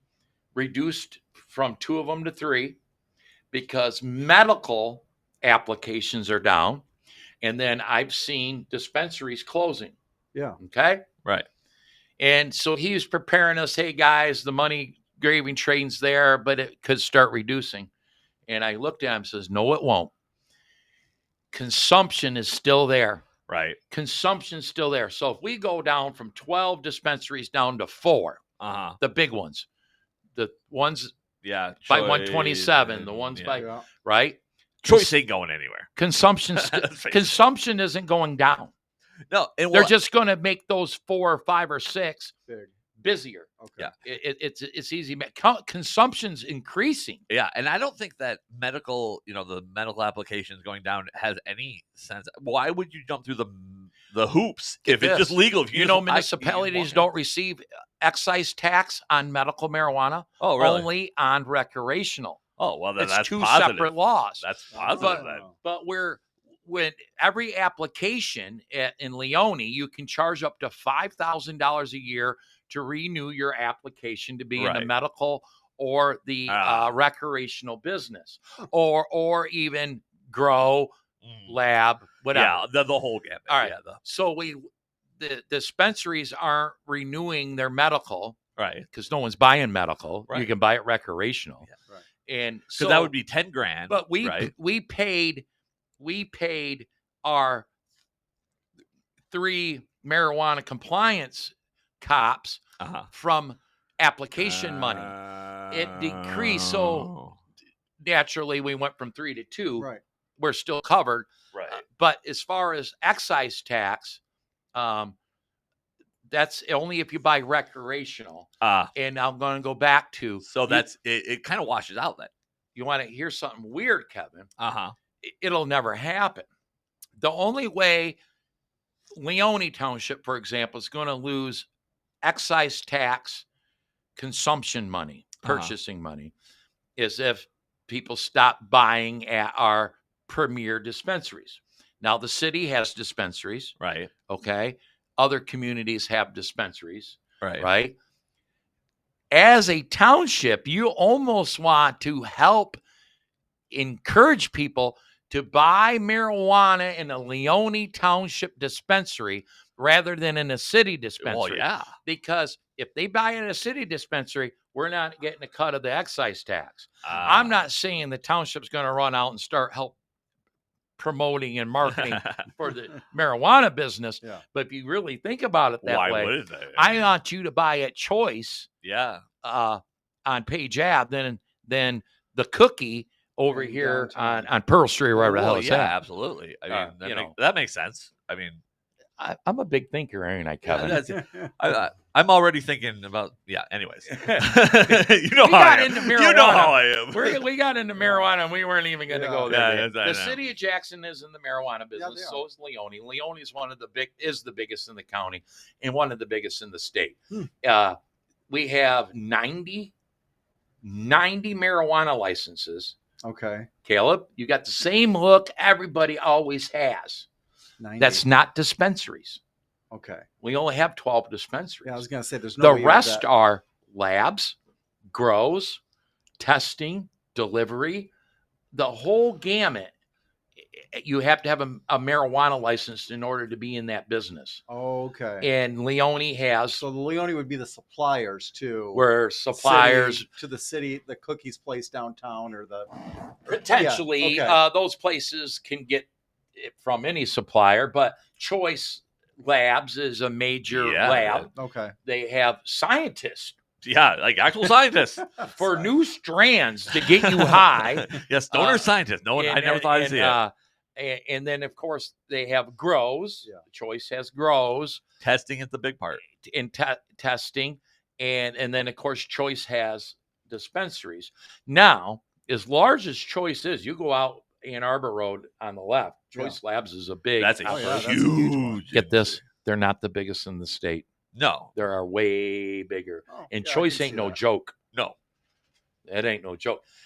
reduced from two of them to three because medical applications are down. And then I've seen dispensaries closing. Yeah. Okay. Right. And so he was preparing us hey, guys, the money graving train's there, but it could start reducing. And I looked at him and says, no, it won't. Consumption is still there Right. consumption's still there. So if we go down from 12 dispensaries down to four, Uh huh. the big ones, the ones Yeah. By Choice 127, the and- ones yeah. by- Yeah. right, choice ain't going anywhere. consumption Let's face it. consumption isn't going down. no, and They're well, just going to make those four or five or six Big. busier. Okay. Yeah. It, it- it's it's easy. ma- co- Consumption's increasing. Yeah, and I don't think that medical, you know, the medical applications going down has any sense. Why would you jump through the the hoops Get if it's just this. legal? If You just- know, I- you municipalities want- don't receive uh, excise tax on medical marijuana, Oh, really? only on recreational. oh, well, then It's that's two positive. separate laws. That's Oh, positive. then. but we're when every application at, in Leone, you can charge up to five thousand dollars a year to renew your application to be in the Right. medical or the Ah. uh, recreational business, or or even grow Mm. lab whatever. yeah, the, the whole gamut. uh, All right. Yeah, the, So we the dispensaries aren't renewing their medical right. because no one's buying medical. You Right. can buy it recreational, Yeah. Right. and So so that would be ten grand. but we right? we paid we paid our three marijuana compliance cops uh-huh. from application Ah. money. It decreased, Oh. so- Naturally, we went from three to two. Right. We're still covered, right. but as far as excise tax, um, that's only if you buy recreational. Uh, And I'm going to go back to so you- that's it. It kind of washes out that. you want to hear something weird, Kevin. Uh huh. i- it'll never happen. The only way Leone Township, for example, is going to lose excise tax, consumption money, Uh-huh. purchasing money, is if people stop buying at our premier dispensaries. Now, the city has dispensaries, Right. okay? Other communities have dispensaries, Right. right? As a township, you almost want to help encourage people to buy marijuana in a Leone Township dispensary rather than in a city Well, dispensary. yeah. Because if they buy in a city dispensary, we're not getting a cut of the excise tax. Uh. I'm not saying the township's going to run out and start help promoting and Uh, marketing for the marijuana business. Yeah. But if you really think about it that Why way, would they? I want you to buy at choice yeah. uh, on Page Ave than than the cookie over In here on, downtown. on Pearl Street, wherever the Well, hell it's yeah, at. absolutely. I mean, Uh, that, you make- know. that makes sense. I mean, I, I'm a big thinker, ain't I, Kevin? that's- Yeah. I, I, I'm already thinking about yeah. Anyways, you know We how got I am. into You know how I am. We're, we got into marijuana and we weren't even going to Yeah. go there. Yeah, Dave. yes, I the know. city of Jackson is in the marijuana business. they so is Leone. Leone is one of the big is the biggest in the county and one of the biggest in the state. Hmm. Uh, we have 90, 90 marijuana licenses. okay. Caleb, you got the same look everybody always has. 90. That's not dispensaries. okay. We only have 12 dispensaries. Yeah, I was gonna say there's no. the way you have rest that- are labs, grows, testing, delivery, the whole gamut. You have to have a, a marijuana license in order to be in that business. Okay. And Leone has So the Leone would be the suppliers too. where suppliers city- to the city, the cookies place downtown, or the potentially okay. uh, those places can get it from any supplier, but Choice Labs is a major Yeah, lab. okay They have scientists yeah, like actual scientists for new strands to get you high. yes, donor Uh, scientists. No one. I And- never thought I'd and, see it. uh, and, and then, of course, they have grows. Yeah. Choice has grows Testing is the big part. t- in te- testing, and and then of course, Choice has dispensaries. Now, as large as Choice is, you go out Ann Arbor Road on the left. Yeah. Choice Labs is a big. That's a Oh, yeah, that's a operation. huge one. huge. Get this, they're not the biggest in the state. No, There are way bigger, Oh, and yeah, I Choice can ain't see no that. joke. no. That ain't no joke.